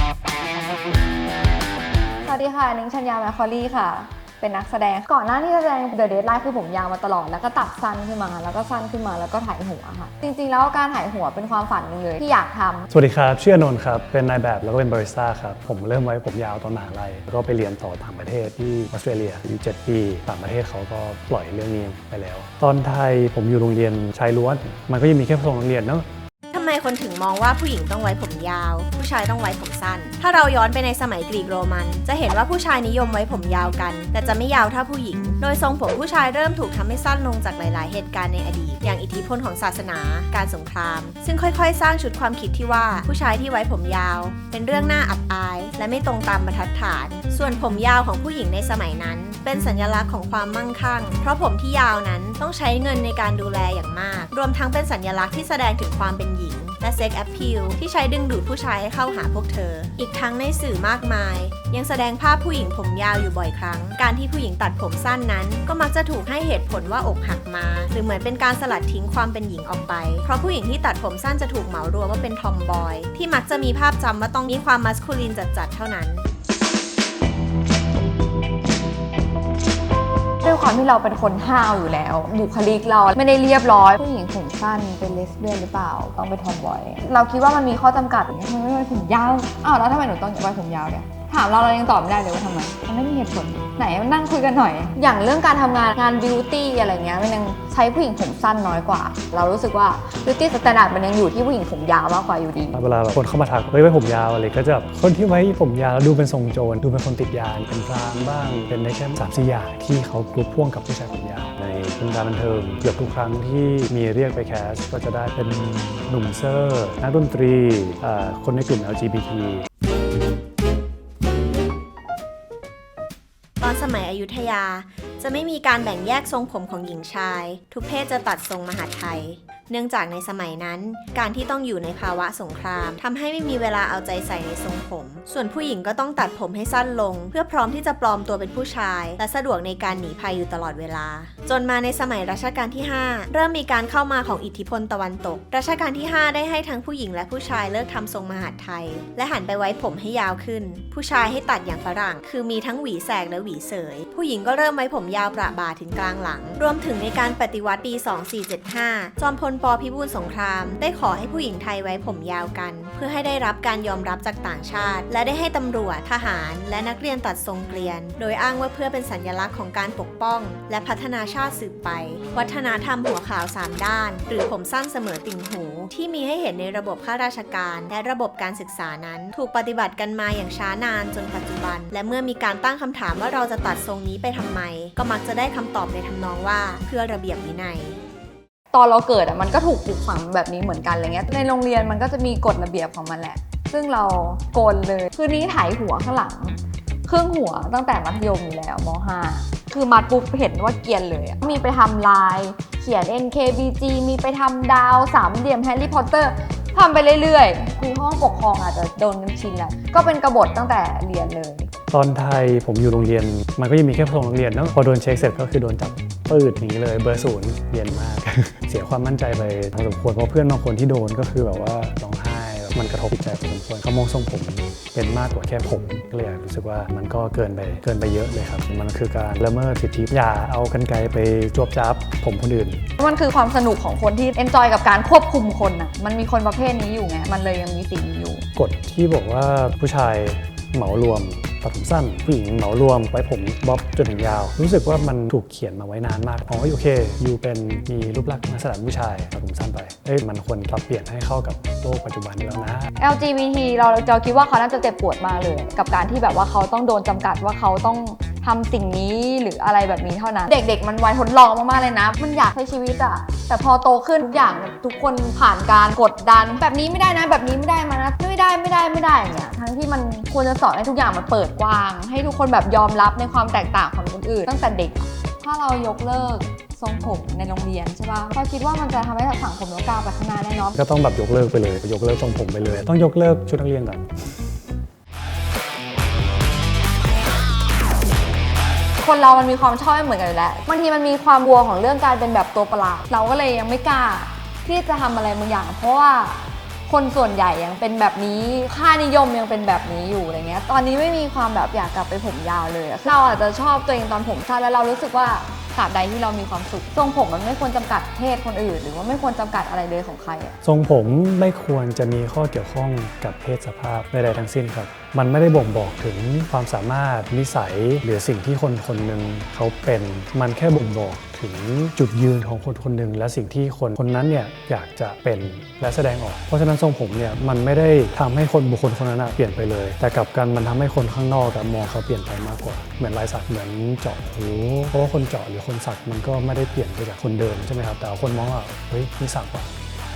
ค่ะนิ้งชัญญาแมคคอรี่ค่ะ เป็นนักแสดง ก่อนหน้าที่จะแสดง The Deadline คือผมยาวมาตลอด แล้วก็ตัดสั้นขึ้นมา แล้วก็สั้นขึ้นมา แล้วก็ถ่ายหัวค่ะ จริงๆ แล้วการถ่ายหัวเป็นความฝันหนึงเลยที่อยากทำ สวัสดีครับ ชื่ออนนท์ครับ เป็นนายแบบแล้วก็เป็นบาริสต้าครับ ผมเริ่มไว้ผมยาวตอนมหาลัยแล้วก็ไปเรียนต่อต่างประเทศที่ออสเตรเลียอยู่7ปีต่างประเทศเขาก็ปล่อยเรื่องนี้ไปแล้ว ตอนไทยผมอยู่โรงเรียนชายล้วน มันก็ยังมีแค่ทรงโรงเรียนเนาะ คนถึงมองว่าผู้หญิงต้องไว้ผมยาว ผู้ชายต้องไว้ผมสั้น ถ้าเราย้อนไปในสมัยกรีกโรมัน จะเห็นว่าผู้ชายนิยมไว้ผมยาวกัน แต่จะไม่ยาวเท่าผู้หญิง โดยทรงผมผู้ชายเริ่มถูกทำให้สั้นลงจากหลาย ๆ เหตุการณ์ในอดีต อย่างอิทธิพลของศาสนา การสงคราม ซึ่งค่อย ๆ สร้างชุดความคิดที่ว่าผู้ชายที่ไว้ผมยาว เป็นเรื่องน่าอับอาย และไม่ตรงตามบรรทัดฐาน ส่วนผมยาวของผู้หญิงในสมัยนั้น เป็นสัญลักษณ์ของความมั่งคั่ง เพราะผมที่ยาวนั้นต้องใช้เงินในการดูแลอย่างมาก รวมทั้งเป็นสัญลักษณ์ที่แสดงถึงความเป็นหญิง และเซ็กแอ p พิลที่ใช้ดึงดูดผู้ชายให้เข้าหาพวกเธอ อีกทั้งในสื่อมากมาย ยังแสดงภาพผู้หญิงผมยาวอยู่บ่อยครั้ง การที่ผู้หญิงตัดผมสั้นนั้น ก็มักจะถูกให้เหตุผลว่าอกหักมา หรือเหมือนเป็นการสลัดทิ้งความเป็นหญิงออกไป เพราะผู้หญิงที่ตัดผมสั้นจะถูกเหมารวมว่าเป็นทอมบอย ที่มักจะมีภาพจำว่าต้องมีความมัสคูลินจัดๆเท่านั้นด้วยความที่เราเป็นคนห้าวอยู่แล้วบุคลิกเราไม่ได้เรียบร้อยผู้หญิง สั้นเป็นเลสเบี้ยนหรือเปล่า ต้องเป็นทอมบอย เราคิดว่ามันมีข้อจำกัดทำไมไม่ไว้ผมยาวอ้าวแล้วทำไมหนูต้องไว้ผมยาวเนี่ยถามเราเรายังตอบไม่ได้เลยว่าทำไมมันไม่มีเหตุผลไหนมานั่งคุยกันหน่อย อย่างเรื่องการทำงานงานบิวตี้อะไรเงี้ยมันยังใช้ผู้หญิงผมสั้นน้อยกว่า เรารู้สึกว่าบิวตี้สแตนดาร์ดมันยังอยู่ที่ผู้หญิงผมยาวมากกว่าอยู่ดี เวลาแบบคนเข้ามาทักเฮ้ยไว้ผมยาวอะไรก็จะแบบคนที่ไว้ผมยาวแล้วดูเป็นทรงโจรดูเป็นคนติดยาเป็นพรางบ้างเป็นได้แค่สามสี่อย่างที่เขากรุ๊ปพ่วงกับผู้ชายผมยาวใน วงการบันเทิงเกือบทุกครั้งที่มีเรียกไปแคสก็จะได้เป็นหนุ่มเซอร์ นักดนตรีคนในกลุ่ม LGBT ตอนสมัยอยุธยาจะไม่มีการแบ่งแยกทรงผมของหญิงชาย ทุกเพศจะตัดทรงมหาไทย เนื่องจากในสมัยนั้น การที่ต้องอยู่ในภาวะสงครามทำให้ไม่มีเวลาเอาใจใส่ในทรงผม ส่วนผู้หญิงก็ต้องตัดผมให้สั้นลง เพื่อพร้อมที่จะปลอมตัวเป็นผู้ชาย และสะดวกในการหนีภัยอยู่ตลอดเวลา จนมาในสมัยรัชกาลที่ 5 เริ่มมีการเข้ามาของอิทธิพลตะวันตก รัชกาลที่ 5 ได้ให้ทั้งผู้หญิงและผู้ชายเลิกทำทรงมหาดไทย และหันไปไว้ผมให้ยาวขึ้น ผู้ชายให้ตัดอย่างฝรั่ง คือมีทั้งหวีแสกและหวีเสย ผู้หญิงก็เริ่มไว้ผมยาวประบ่าถึงกลางหลัง รวมถึงในการปฏิวัติปี 2475 จอมพลปพิบูลสงคราม ได้ขอให้ผู้หญิงไทยไว้ผมยาวกัน เพื่อให้ได้รับการยอมรับจากต่างชาติ และได้ให้ตำรวจทหาร และนักเรียนตัดทรงเกลียน โดยอ้างว่าเพื่อเป็นสัญลักษณ์ของการปกป้อง และพัฒนาชาติสืบไป วัฒนธรรมหัวขาวสามด้าน หรือผมสั้นเสมอติ่งหู ที่มีให้เห็นในระบบข้าราชการ และระบบการศึกษานั้น ถูกปฏิบัติกันมาอย่างช้านานจนปัจจุบัน และเมื่อมีการตั้งคำถามว่าเราจะตัดทรงนี้ไปทำไม ก็มักจะได้คำตอบในทำนองว่าเพื่อระเบียบวินัย ตอนเราเกิดอะมันก็ถูกปลูกฝังแบบนี้เหมือนกันอะไรเงี้ยในโรงเรียนมันก็จะมีกฎระเบียบของมันแหละ ซึ่งเราโกนเลยคือนี้ถ่ายหัวข้างหลังครึ่งหัวตั้งแต่มัธยมอยู่แล้วม .5 คือมัดปุ๊บเห็นว่าเกียนเลยอะมีไปทำลาย เขียน NKBG มีไปทำดาวสามเหลี่ยมแฮร์รี่พอตเตอร์ทำไปเรื่อยๆครูห้องปกครองอาจจะโดนกันชินแล้วก็เป็นกบฏตั้งแต่เรียนเลย ตอนไทยผมอยู่โรงเรียน มันก็ยังมีแค่ทรงโรงเรียนเนอะพอโดนเช็คเสร็จก็คือโดนจับปืดอย่างนี้เลยเบอร์ศูนย์เย็นมาก เสียความมั่นใจไปพอสมควรเพราะเพื่อนบางคนที่โดนก็คือแบบว่าร้องไห้แบบมันกระทบจิตใจพอสมควรเขามองทรงผมเป็นมากกว่าแค่ผมก็เลยรู้สึกว่ามันก็เกินไปเกินไปเยอะเลยครับ มันคือการละเมิดสิทธิอย่าเอากันไกลไปจวบจับผมคนอื่น มันคือความสนุกของคนที่เอนจอยกับการควบคุมคนน่ะมันมีคนประเภทนี้อยู่ไงมันเลยยังมีสิ่งนี้อยู่ กฎที่บอกว่าผู้ชายเหมารวม ตัดผมสั้นผู้หญิงเหมารวมไว้ผมบ๊อบจนถึงยาว รู้สึกว่ามันถูกเขียนมาไว้นานมากอ๋อโอเคยูเป็นมีรูปลักษณ์ลักษณะผู้ชายตัดผมสั้นไปเอ้ยมันควรปรับเปลี่ยนให้เข้ากับโลกปัจจุบันแล้วนะ LGBT เราจะคิดว่าเขาน่าจะเจ็บปวดมากเลย กับการที่แบบว่าเขาต้องโดนจำกัดว่าเขาต้อง ทำสิ่งนี้หรืออะไรแบบนี้เท่านั้น เด็ก ๆ มันวัยทดลองมากๆเลยนะ มันอยากใช้ชีวิตอะแต่พอโตขึ้นทุกอย่างทุกคนผ่านการกดดัน แบบนี้ไม่ได้นะ แบบนี้ไม่ได้มานะไม่ได้ไม่ได้ไม่ได้อย่างเงี้ยทั้งที่มันควรจะสอนให้ทุกอย่างมันเปิดกว้าง ให้ทุกคนแบบยอมรับในความแตกต่างของคนอื่น ตั้งแต่เด็ก ถ้าเรายกเลิกทรงผมในโรงเรียนใช่ปะพอคิดว่ามันจะทำให้สังคมเราก้าวไปข้างหน้าแน่นอนก็ต้องแบบยกเลิกไปเลยยกเลิกทรงผมไปเลย ต้องยกเลิกชุดนักเรียนก่อน คนเรามันมีความชอบไม่เหมือนกันอยู่แล้วบางทีมันมีความกลัวของเรื่องการเป็นแบบตัวประหลาดเราก็เลยยังไม่กล้าที่จะทำอะไรบางอย่าง เพราะว่าคนส่วนใหญ่ยังเป็นแบบนี้ ค่านิยมยังเป็นแบบนี้อยู่อะไรเงี้ย ตอนนี้ไม่มีความแบบอยากกลับไปผมยาวเลยอะเราอาจจะชอบตัวเองตอนผมสั้นแล้วเรารู้สึกว่าตราบใดที่เรามีความสุข ทรงผมมันไม่ควรจำกัดเพศคนอื่น หรือว่าไม่ควรจำกัดอะไรเลยของใครอะทรงผมไม่ควรจะมีข้อเกี่ยวข้องกับเพศสภาพใดๆทั้งสิ้นครับ มันไม่ได้บ่งบอกถึงความสามารถนิสัย หรือสิ่งที่คนคนหนึ่งเขาเป็น มันแค่บ่งบอกถึงจุดยืนของคนคนหนึ่งและสิ่งที่คนคนนั้นเนี่ยอยากจะเป็นและแสดงออก เพราะฉะนั้นทรงผมเนี่ยมันไม่ได้ทำให้คนบุคคลคนนั้นนะเปลี่ยนไปเลย แต่กลับกันมันทำให้คนข้างนอกกับมองเขาเปลี่ยนไปมากกว่า เหมือนลายสักเหมือนเจาะหูเพราะว่าคนเจาะหรือคนสักมันก็ไม่ได้เปลี่ยนไปจากคนเดิมใช่ไหมครับ แต่คนมองว่าเฮ้ยนี่สักว่ะ